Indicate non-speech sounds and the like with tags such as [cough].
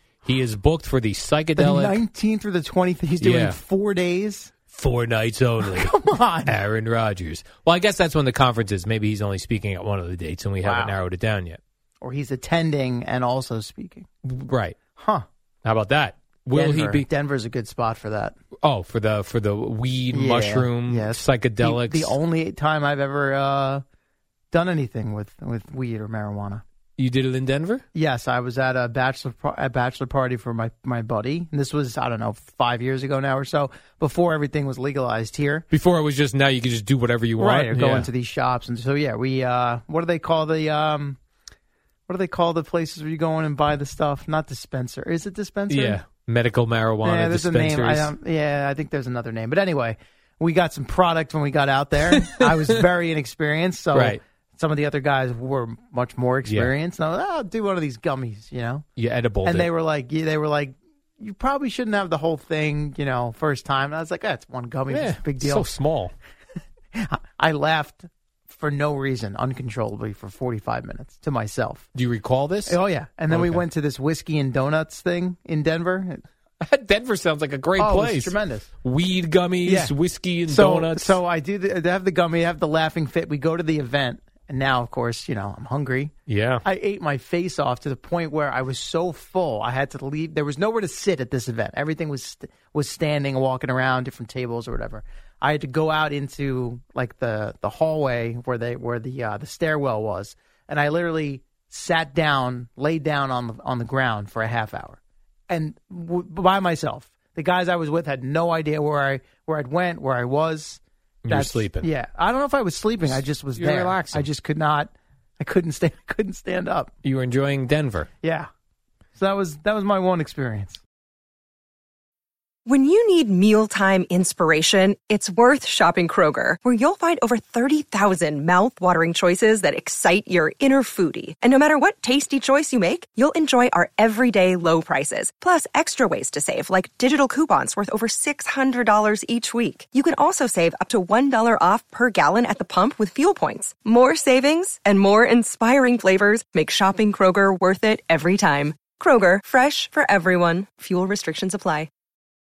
He is booked for the The Psychedelic 19th through the 20th. He's doing Yeah. four days. four nights only. [laughs] Come on. Aaron Rodgers. Well, I guess that's when the conference is. Maybe he's only speaking at one of the dates, and we haven't Wow. narrowed it down yet. or he's attending and also speaking. Right. Huh. How about that? Will Denver. he be? Denver's a good spot for that. Oh, for the for the weed, Yeah, mushroom, yes. psychedelics. The, the only time I've ever uh, done anything with, with weed or marijuana. you did it in Denver. Yes, I was at a bachelor par- a bachelor party for my my buddy, and this was I don't know five years ago now or so before everything was legalized here. Before it was just now you could just do whatever you want. Right, or go Yeah. into these shops, and so yeah, we uh, what do they call the um, what do they call the places where you go in and buy the stuff? Not dispenser, is it dispenser? yeah medical marijuana yeah, there's dispensaries. a name. I don't, yeah, I think there's another name, but anyway, we got some product when we got out there. [laughs] I was very inexperienced, so Right. some of the other guys were much more experienced. And I was, "Oh, I'll do one of these gummies, you know. you edible. and they were like, yeah, they were like, you probably shouldn't have the whole thing, you know, first time. And I was like, that's one gummy, it's a big So deal. small. I laughed for no reason, uncontrollably, for forty five minutes to myself. Do you recall [laughs] this? Oh yeah, and then we Okay. went to this whiskey and donuts thing in Denver. Denver sounds like a great oh, it was place. tremendous. Weed gummies, Yeah. whiskey and So donuts. so I do. The, they have the gummy, I have the laughing fit. We go to the event, and now, of course, you know, I'm hungry. yeah, I ate my face off to the point where I was so full I had to leave. There was nowhere to sit at this event. Everything was st- was standing, walking around different tables or whatever. I had to go out into like the the hallway where they where the uh, the stairwell was, and I literally sat down, laid down on the on the ground for a half hour, and w- by myself. The guys I was with had no idea where I where I'd went, where I was. You're That's- sleeping. Yeah, I don't know if I was sleeping. I just was You're there. relaxing. I just could not. I couldn't stand. I [laughs] couldn't stand up. you were enjoying Denver. Yeah. So that was that was my one experience. When you need mealtime inspiration, it's worth shopping Kroger, where you'll find over 30,000 mouthwatering choices that excite your inner foodie. And no matter what tasty choice you make, you'll enjoy our everyday low prices, plus extra ways to save, like digital coupons worth over $600 each week. You can also save up to $1 off per gallon at the pump with fuel points. More savings and more inspiring flavors make shopping Kroger worth it every time. Kroger, fresh for everyone. Fuel restrictions apply.